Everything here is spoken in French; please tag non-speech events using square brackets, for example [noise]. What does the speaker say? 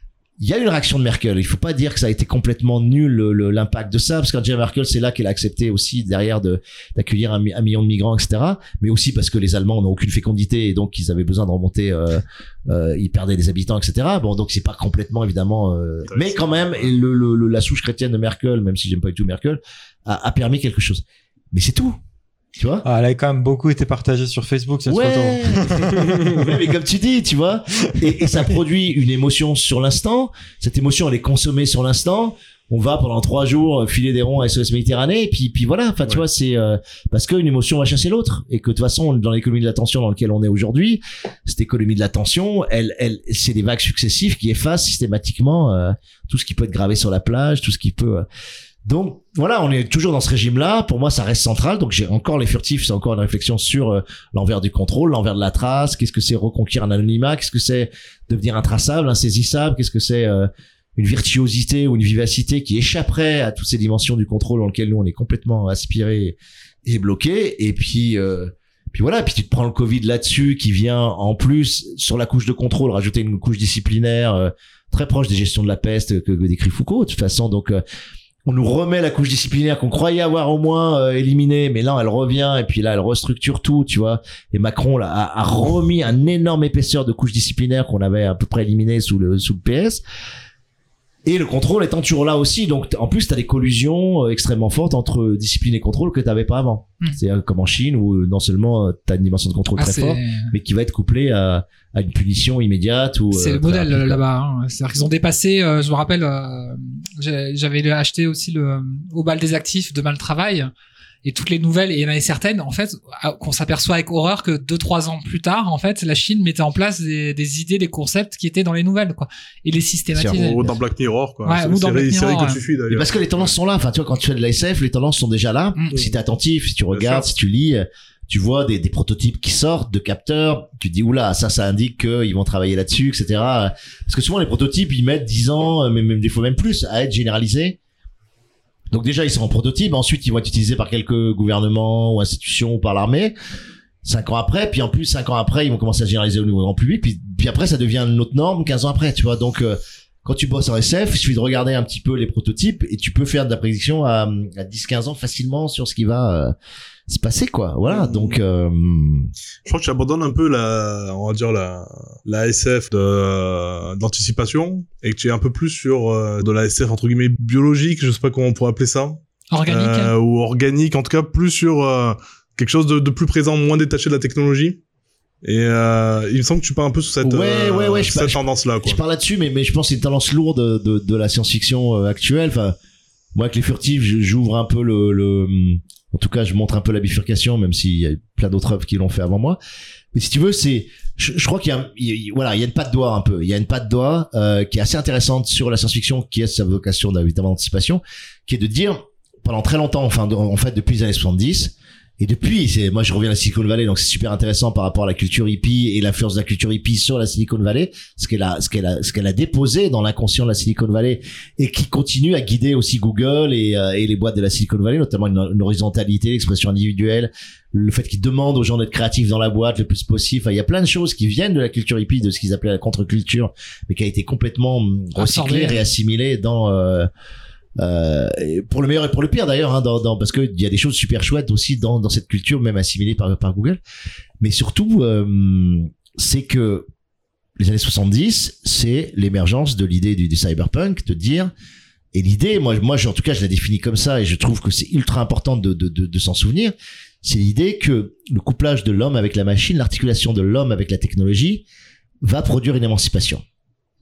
Il y a une réaction de Merkel. Il faut pas dire que ça a été complètement nul le- le- l'impact de ça, parce qu'Angela Merkel, c'est là qu'elle a accepté aussi derrière de d'accueillir un, un million de migrants, etc. Mais aussi parce que les Allemands n'ont aucune fécondité et donc ils avaient besoin de remonter. Euh, euh, ils perdaient des habitants, etc. Bon, donc c'est pas complètement évidemment, euh, mais quand même, le, le- le- la souche chrétienne de Merkel, même si j'aime pas du tout Merkel, a, a permis quelque chose. Mais c'est tout, tu vois. Ah, elle a quand même beaucoup été partagée sur Facebook, cette photo. Ouais. [laughs] Ouais, mais comme tu dis, tu vois, et, et ça produit une émotion sur l'instant. Cette émotion, elle est consommée sur l'instant. On va pendant trois jours filer des ronds à SOS Méditerranée, et puis, puis voilà. Enfin, tu vois, c'est euh, parce qu'une émotion va chasser l'autre, et que de toute façon, dans l'économie de l'attention dans laquelle on est aujourd'hui, cette économie de l'attention, elle, elle, c'est des vagues successives qui effacent systématiquement euh, tout ce qui peut être gravé sur la plage, tout ce qui peut. euh, donc voilà, on est toujours dans ce régime-là. Pour moi, ça reste central. Donc j'ai encore les furtifs, c'est encore une réflexion sur euh, l'envers du contrôle, l'envers de la trace. Qu'est-ce que c'est reconquérir un anonymat? Qu'est-ce que c'est devenir intraçable, insaisissable? Qu'est-ce que c'est euh, une virtuosité ou une vivacité qui échapperait à toutes ces dimensions du contrôle dans lesquelles nous on est complètement aspiré et bloqué? Et puis euh, puis voilà, puis tu te prends le Covid là-dessus qui vient en plus sur la couche de contrôle rajouter une couche disciplinaire euh, très proche des gestions de la peste que, que décrit Foucault de toute façon. Donc on nous remet la couche disciplinaire qu'on croyait avoir au moins euh, éliminée, mais là elle revient et puis là elle restructure tout, tu vois. Et Macron là, a, a remis un énorme épaisseur de couche disciplinaire qu'on avait à peu près éliminé sous le sous le PS. Et le contrôle étant toujours là aussi, donc en plus t'as des collusions euh, extrêmement fortes entre discipline et contrôle que t'avais pas avant. Mm. C'est euh, comme en Chine où euh, non seulement euh, t'as une dimension de contrôle Ah, très forte, mais qui va être couplée à, à une punition immédiate ou. c'est euh, le modèle là-bas. Hein. C'est-à-dire qu'ils ont dépassé. euh, je me rappelle, euh, j'avais acheté aussi le au bal des actifs de mal travail et toutes les nouvelles. Et il y en avait certaines, en fait, qu'on s'aperçoit avec horreur que deux trois ans plus tard, en fait, la Chine mettait en place des, des idées, des concepts qui étaient dans les nouvelles, quoi, et les systématisait. Ou dans Black Mirror, quoi. Ouais, C'est ou dans Black Mirror, que ouais. tu suis, Mais d'ailleurs. parce que les tendances sont là. Enfin, tu vois, quand tu fais de la SF, les tendances sont déjà là. Mm. Si t'es attentif, si tu regardes, si tu lis, tu vois des, des prototypes qui sortent de capteurs. Tu te dis, oula, ça, ça indique qu'ils vont travailler là-dessus, etc. Parce que souvent, les prototypes, ils mettent 10 ans, euh, même, même des fois même plus, à être généralisés. Donc déjà, ils sont en prototype. Ensuite, ils vont être utilisés par quelques gouvernements ou institutions ou par l'armée. Cinq ans après, puis en plus, cinq ans après, ils vont commencer à généraliser au niveau grand public. Puis, après, ça devient une autre norme 15 ans après, tu vois. Donc, euh, quand tu bosses en SF, il suffit de regarder un petit peu les prototypes et tu peux faire de la prédiction à, à 10-15 ans facilement sur ce qui va euh, se passer, quoi. Voilà, donc... Euh, Je crois que tu abandonnes un peu la, on va dire la, la SF de, d'anticipation et que tu es un peu plus sur euh, de la SF entre guillemets biologique, je sais pas comment on pourrait appeler ça, Organique. Euh, ou organique, en tout cas plus sur euh, quelque chose de, de plus présent, moins détaché de la technologie. Et euh, il me semble que tu pars un peu sur cette, Ouais, euh, ouais, ouais, je cette tendance-là, quoi. Je parle là-dessus, mais, mais je pense que c'est une tendance lourde de, de la science-fiction euh, actuelle. Enfin, moi, avec les furtifs, j'ouvre un peu le, le, en tout cas, je montre un peu la bifurcation, même s'il y a plein d'autres œuvres qui l'ont fait avant moi. Mais si tu veux, c'est, je, je crois qu'il y a, il voilà, il y a une patte doigt un peu. Il y a une patte doigt euh, qui est assez intéressante sur la science-fiction, qui a sa vocation d'évidemment d'anticipation, qui est de dire pendant très longtemps, enfin, de- en fait, depuis les années 70, Et depuis, c'est moi je reviens à la Silicon Valley, donc c'est super intéressant par rapport à la culture hippie et l'influence de la culture hippie sur la Silicon Valley, ce qu'elle a, ce qu'elle a, ce qu'elle a déposé dans l'inconscient de la Silicon Valley et qui continue à guider aussi Google et, euh, et les boîtes de la Silicon Valley, notamment une, une horizontalité, l'expression individuelle, le fait qu'ils demandent aux gens d'être créatifs dans la boîte le plus possible. Enfin, il y a plein de choses qui viennent de la culture hippie, de ce qu'ils appelaient la contre-culture, mais qui a été complètement hum, recyclée, réassimilée dans euh, euh, pour le meilleur et pour le pire d'ailleurs, hein, dans, dans, parce qu'il y a des choses super chouettes aussi dans, dans cette culture, même assimilée par, par Google. Mais surtout, euh, c'est que les années 70, c'est l'émergence de l'idée du, du cyberpunk, de dire, et l'idée, moi, moi, en tout cas, je la définis comme ça, et je trouve que c'est ultra important de, de, de, de s'en souvenir, c'est l'idée que le couplage de l'homme avec la machine, l'articulation de l'homme avec la technologie, va produire une émancipation.